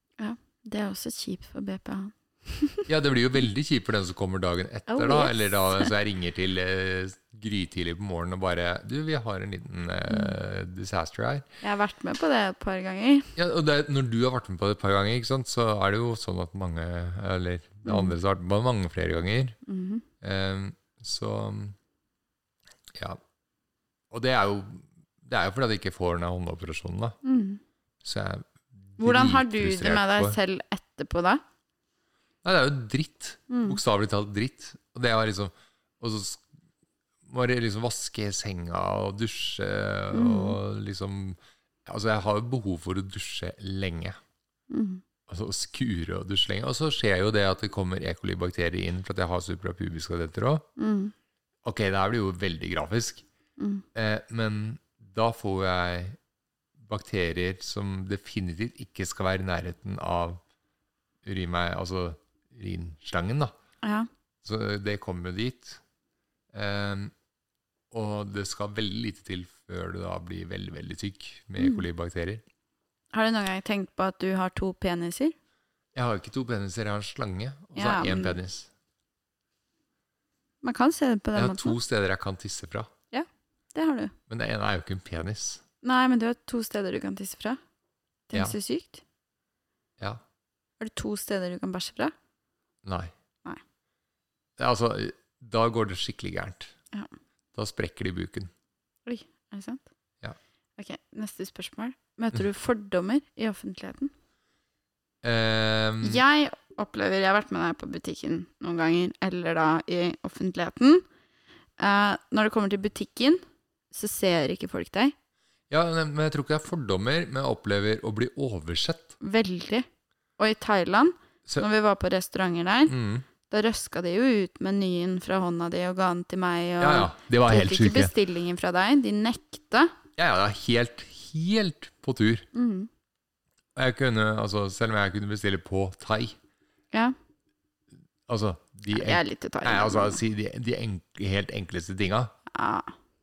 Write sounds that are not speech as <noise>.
Det er også kjipt for BPA. Ja, det blir jo veldig kjipt for den som kommer dagen etter, Oh, da. yes. Eller <laughs> da så jeg ringer til eh, grytidlig på morgenen og bare Du, vi har en liten eh, disaster her. Jeg har vært med på det et par ganger. Ja, og det, er- når du har vært med på det et par ganger, ikke sant, så er det jo sånn at mange Eller det andre som har vært med på det mange flere ganger. Mhm. Eh, så Ja. Og det er jo Det er jo fordi at jeg ikke får den håndoperasjonen, da. Mhm. Så jeg er Hvordan har du det dritfrustrert med deg på- selv etterpå, da? Nei, det er jo dritt. Mhm. Bokstavelig talt dritt. Og det var liksom Og så sk- må jeg liksom vaske senga og dusje og liksom Altså, jeg har jo behov for å dusje lenge. Mhm. Altså å skure og dusje lenge. Og så skjer jo det at det kommer E. coli-bakterier inn for at jeg har suprapubiske adetter òg. Mhm. Ok, det her blir jo veldig grafisk. Mhm. Eh, men da får jeg bakterier som definitivt ikke skal være i nærheten av urin, altså urinslangen, da. Ja. Så det kommer jo dit. Ehm, og det skal veldig lite til før du da blir veldig, veldig syk med E. Mm. coli-bakterier. Har du noen gang tenkt på at du har to peniser? Jeg har ikke to peniser, jeg har en slange, og så Ja, har jeg én men- penis. Man kan se det på Jeg den har måten. to steder jeg kan tisse fra, Det har du. men det ene er jo ikke en penis. Nei, men du har to steder du kan tisse fra. Ja. Tenk så sykt. Ja. Har du to steder du kan bæsje fra? Nei. Nei. Det er Altså, da går det skikkelig gærent. Ja. Da sprekker det i buken. Er det sant? Ja. Mm. Ok, neste spørsmål. Møter du fordommer i offentligheten? Ehm, Jeg opplever, jeg har vært med deg på butikken noen ganger, eller da i offentligheten. Eh, når det kommer til butikken, så ser ikke folk deg. ja, men jeg tror ikke det er fordommer, men jeg opplever å bli oversett. Veldig. Og i Thailand, Så- når vi var på restauranter der, Mm. da røska de jo ut menyen fra hånda di og ga den til meg. Og Ja, ja. Det var tok helt ikke sjukt. bestillingen fra deg. De nekta. Ja, ja, det er helt, helt på tur. Mm. Og Jeg kunne, altså, selv om jeg kunne bestille på thai Ja. Altså, de, Jeg er litt i nei, Thailand. altså, si de, de enk, helt enkleste tinga. ja.